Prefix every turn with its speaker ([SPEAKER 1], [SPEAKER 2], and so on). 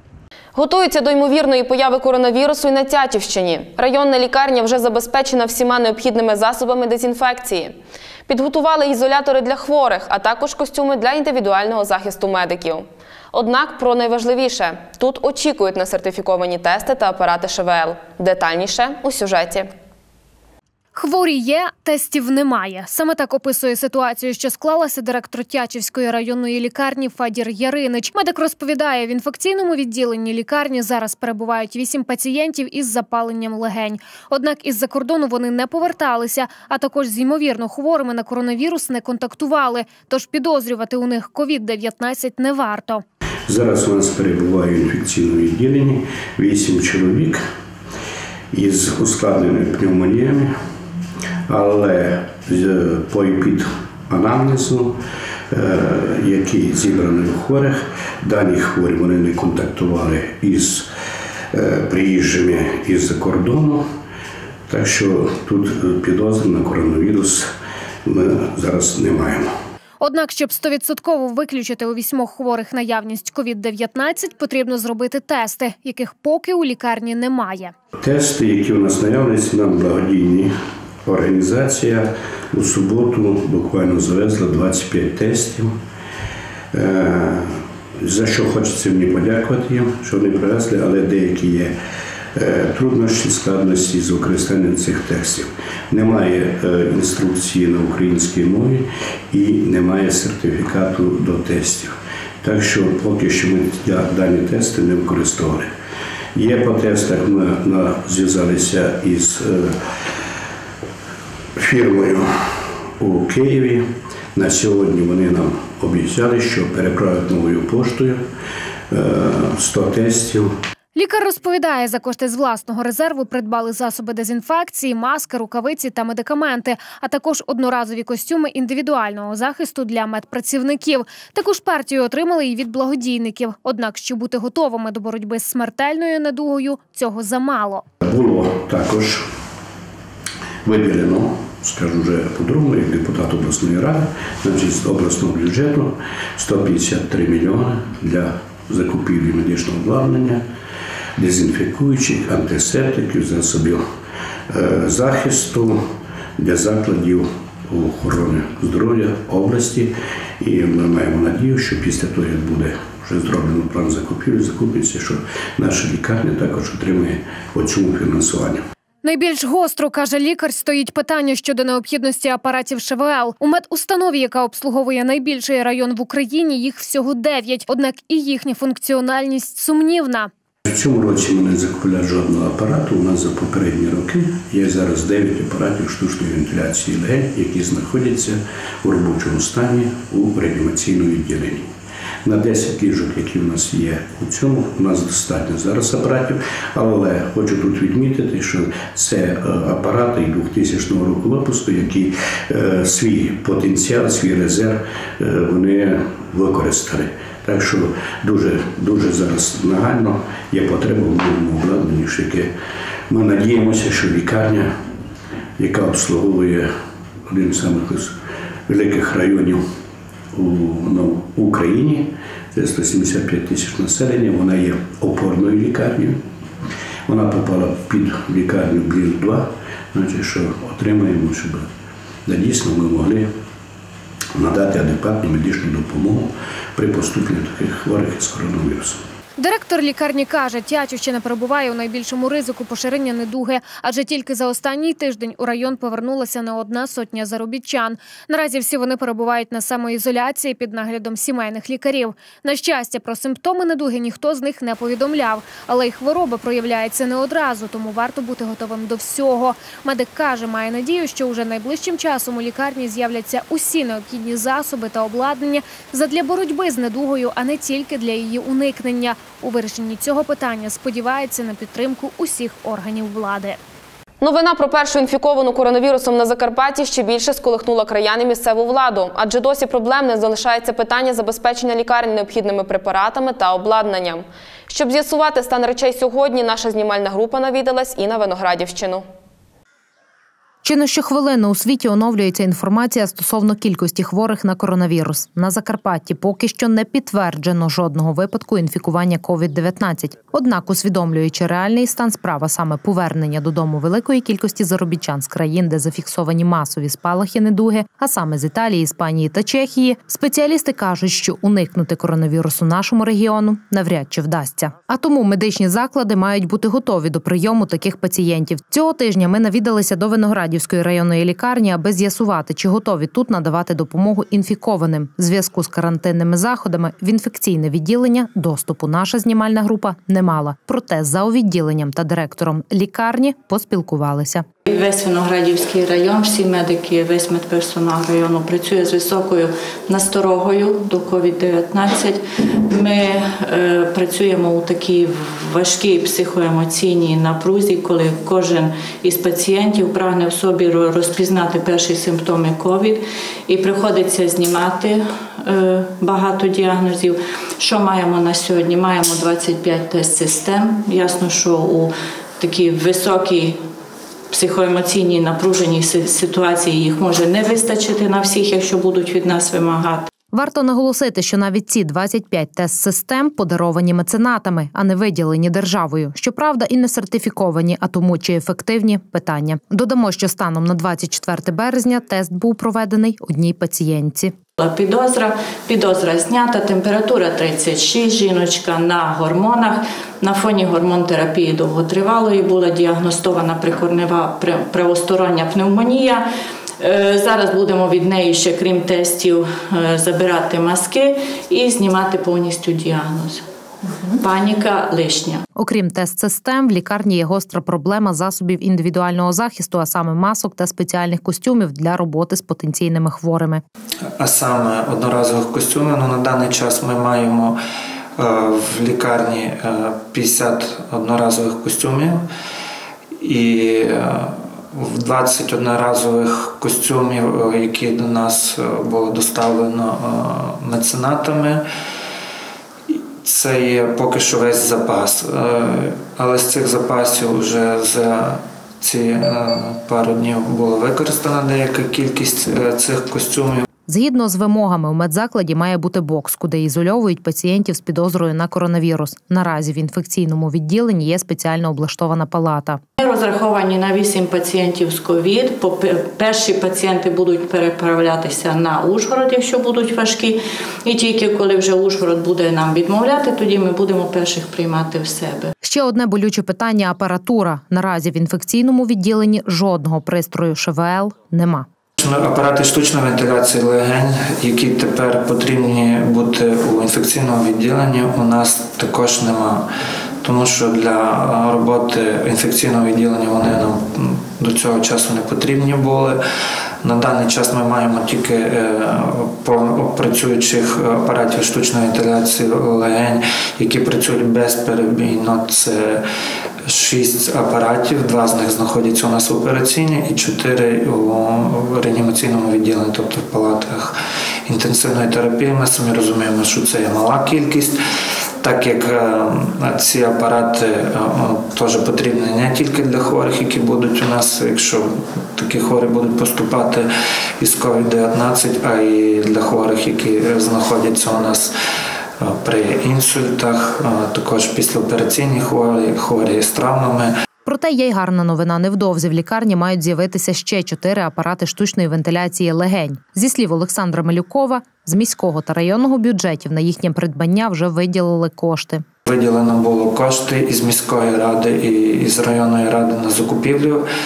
[SPEAKER 1] Готуються до ймовірної появи коронавірусу і на Тячівщині. Районна лікарня вже забезпечена всіма необхідними засобами дезінфекції. Підготували ізолятори для хворих, а також костюми для індивідуального захисту медиків. Однак про найважливіше тут очікують на сертифіковані тести та апарати ШВЛ. Детальніше у сюжеті.
[SPEAKER 2] Хворі є, тестів немає. Саме так описує ситуацію, що склалася директор Тячівської районної лікарні Фадір Яринич. Медик розповідає, в інфекційному відділенні лікарні зараз перебувають вісім пацієнтів із запаленням легень. Однак із-за кордону вони не поверталися, а також з ймовірно хворими на коронавірус не контактували. Тож підозрювати у них COVID-19 не варто.
[SPEAKER 3] Зараз у нас перебуває в інфекційному відділенні 8 чоловік із ускладненими пневмоніями, але епід анамнезу, е, який зібраний у хворих, дані хворі вони не контактували із е, приїжджими із-за кордону. Так що тут е, підозри на коронавірус ми зараз не маємо.
[SPEAKER 2] Однак, щоб стовідсотково виключити у вісьмох хворих наявність COVID-19, потрібно зробити тести, яких поки у лікарні немає.
[SPEAKER 3] Тести, які у нас наявність, нам благодійні організація у суботу буквально завезла 25 тестів. Е, За що хочеться мені подякувати їм, що вони привезли, але деякі є е, труднощі, складності з використанням цих тестів. Немає е, інструкції на українській мові і немає сертифікату до тестів. Так що поки що ми дані тести не використовували. Є по тестах, ми зв'язалися із фірмою у Києві. На сьогодні вони нам обіцяли, що переправлять новою поштою е, 100 тестів.
[SPEAKER 2] Лікар розповідає, за кошти з власного резерву придбали засоби дезінфекції, маски, рукавиці та медикаменти, а також одноразові костюми індивідуального захисту для медпрацівників. Також партію отримали і від благодійників. Однак, щоб бути готовими до боротьби з смертельною недугою, цього замало.
[SPEAKER 3] Було також виділено, скажу вже по-другому, як депутат обласної ради, значить з обласного бюджету 153 мільйони для закупівлі медичного обладнання, дезінфікуючих, антисептиків, засобів е, захисту для закладів охорони здоров'я області. І ми маємо надію, що після того, як буде вже зроблено план закупівлі, закупиться, що наша лікарня також отримає по цьому фінансування.
[SPEAKER 2] Найбільш гостро каже лікар, стоїть питання щодо необхідності апаратів ШВЛ. У медустанові, яка обслуговує найбільший район в Україні, їх всього дев'ять. Однак і їхня функціональність сумнівна.
[SPEAKER 3] В цьому році ми не закупили жодного апарату. У нас за попередні роки є зараз 9 апаратів штучної вентиляції легень, які знаходяться у робочому стані у реанімаційному відділенні. На 10 ліжок, які у нас є у цьому, у нас достатньо зараз апаратів, але хочу тут відмітити, що це е, апарати 2000 року випуску, які е, свій потенціал, свій резерв е, вони використали. Так що дуже, дуже зараз нагально є потреба в новому обладнанні, що яке ми надіємося, що лікарня, яка обслуговує один з самих великих районів у ну, Україні, це 175 тисяч населення, вона є опорною лікарнею. Вона попала під лікарню Блін 2, значить, що отримаємо, щоб да, дійсно ми могли надати адекватну медичну допомогу при поступленні таких хворих із коронавірусом.
[SPEAKER 2] Директор лікарні каже, Тячівщина перебуває у найбільшому ризику поширення недуги, адже тільки за останній тиждень у район повернулася не одна сотня заробітчан. Наразі всі вони перебувають на самоізоляції під наглядом сімейних лікарів. На щастя, про симптоми недуги ніхто з них не повідомляв, але й хвороба проявляється не одразу, тому варто бути готовим до всього. Медик каже, має надію, що уже найближчим часом у лікарні з'являться усі необхідні засоби та обладнання задля боротьби з недугою, а не тільки для її уникнення. У вирішенні цього питання сподівається на підтримку усіх органів влади.
[SPEAKER 1] Новина про першу інфіковану коронавірусом на Закарпатті ще більше сколихнула краян і місцеву владу, адже досі проблемне залишається питання забезпечення лікарень необхідними препаратами та обладнанням. Щоб з'ясувати стан речей сьогодні, наша знімальна група навідалась і на Виноградівщину.
[SPEAKER 4] Чи не щохвилину у світі оновлюється інформація стосовно кількості хворих на коронавірус. На Закарпатті поки що не підтверджено жодного випадку інфікування COVID-19. Однак, усвідомлюючи реальний стан справа, саме повернення додому великої кількості заробітчан з країн, де зафіксовані масові спалахи недуги, а саме з Італії, Іспанії та Чехії, спеціалісти кажуть, що уникнути коронавірусу нашому регіону навряд чи вдасться. А тому медичні заклади мають бути готові до прийому таких пацієнтів. Цього тижня ми навідалися до Виноградів Виноградівської районної лікарні, аби з'ясувати, чи готові тут надавати допомогу інфікованим. В зв'язку з карантинними заходами в інфекційне відділення доступу наша знімальна група не мала. Проте за відділенням та директором лікарні поспілкувалися.
[SPEAKER 5] Весь Виноградівський район, всі медики, весь медперсонал району працює з високою насторогою до COVID-19. Ми е, працюємо у такій важкій психоемоційній напрузі, коли кожен із пацієнтів прагне в собі розпізнати перші симптоми COVID і приходиться знімати е, багато діагнозів. Що маємо на сьогодні? Маємо 25 тест-систем. Ясно, що у такій високій психоемоційній напруженій ситуації їх може не вистачити на всіх, якщо будуть від нас вимагати.
[SPEAKER 4] Варто наголосити, що навіть ці 25 тест-систем подаровані меценатами, а не виділені державою. Щоправда, і не сертифіковані, а тому чи ефективні питання. Додамо, що станом на 24 березня тест був проведений одній пацієнтці.
[SPEAKER 5] Підозра, підозра знята, температура 36, жіночка на гормонах. На фоні гормонтерапії довготривалої була діагностована прикорнева правостороння пневмонія. Е, Зараз будемо від неї ще, крім тестів, е, забирати маски і знімати повністю діагноз. Паніка лишня.
[SPEAKER 4] Окрім тест-систем, в лікарні є гостра проблема засобів індивідуального захисту, а саме масок та спеціальних костюмів для роботи з потенційними хворими.
[SPEAKER 6] а саме одноразових костюмів. Ну, на даний час ми маємо е, в лікарні е, 50 одноразових костюмів і е, в 20 одноразових костюмів, е, які до нас е, було доставлено е, меценатами. Це є поки що весь запас. Але з цих запасів вже за ці пару днів була використана деяка кількість цих костюмів.
[SPEAKER 4] Згідно з вимогами, у медзакладі має бути бокс, куди ізольовують пацієнтів з підозрою на коронавірус. Наразі в інфекційному відділенні є спеціально облаштована палата.
[SPEAKER 5] Ми розраховані на 8 пацієнтів з ковід. Перші пацієнти будуть переправлятися на Ужгород, якщо будуть важкі. І тільки коли вже Ужгород буде нам відмовляти, тоді ми будемо перших приймати в себе.
[SPEAKER 4] Ще одне болюче питання апаратура. Наразі в інфекційному відділенні жодного пристрою ШВЛ нема.
[SPEAKER 6] Апарати штучної вентиляції легень, які тепер потрібні бути у інфекційному відділенні, у нас також нема. Тому що для роботи інфекційного відділення вони нам до цього часу не потрібні були. На даний час ми маємо тільки е, працюючих апаратів штучної вентиляції легень, які працюють безперебійно. Це шість апаратів, два з них знаходяться у нас в операційній і чотири у реанімаційному відділенні, тобто в палатах інтенсивної терапії. Ми самі розуміємо, що це є мала кількість. Так як е, ці апарати е, теж потрібні не тільки для хворих, які будуть у нас, якщо такі хворі будуть поступати із COVID-19, а й для хворих, які знаходяться у нас е, при інсультах, також післяопераційні хворі, хворі з травмами.
[SPEAKER 4] Проте є й гарна новина. Невдовзі в лікарні мають з'явитися ще чотири апарати штучної вентиляції легень. Зі слів Олександра Малюкова, з міського та районного бюджетів на їхнє придбання вже виділили кошти.
[SPEAKER 6] Виділено було кошти із міської ради і із районної ради на закупівлю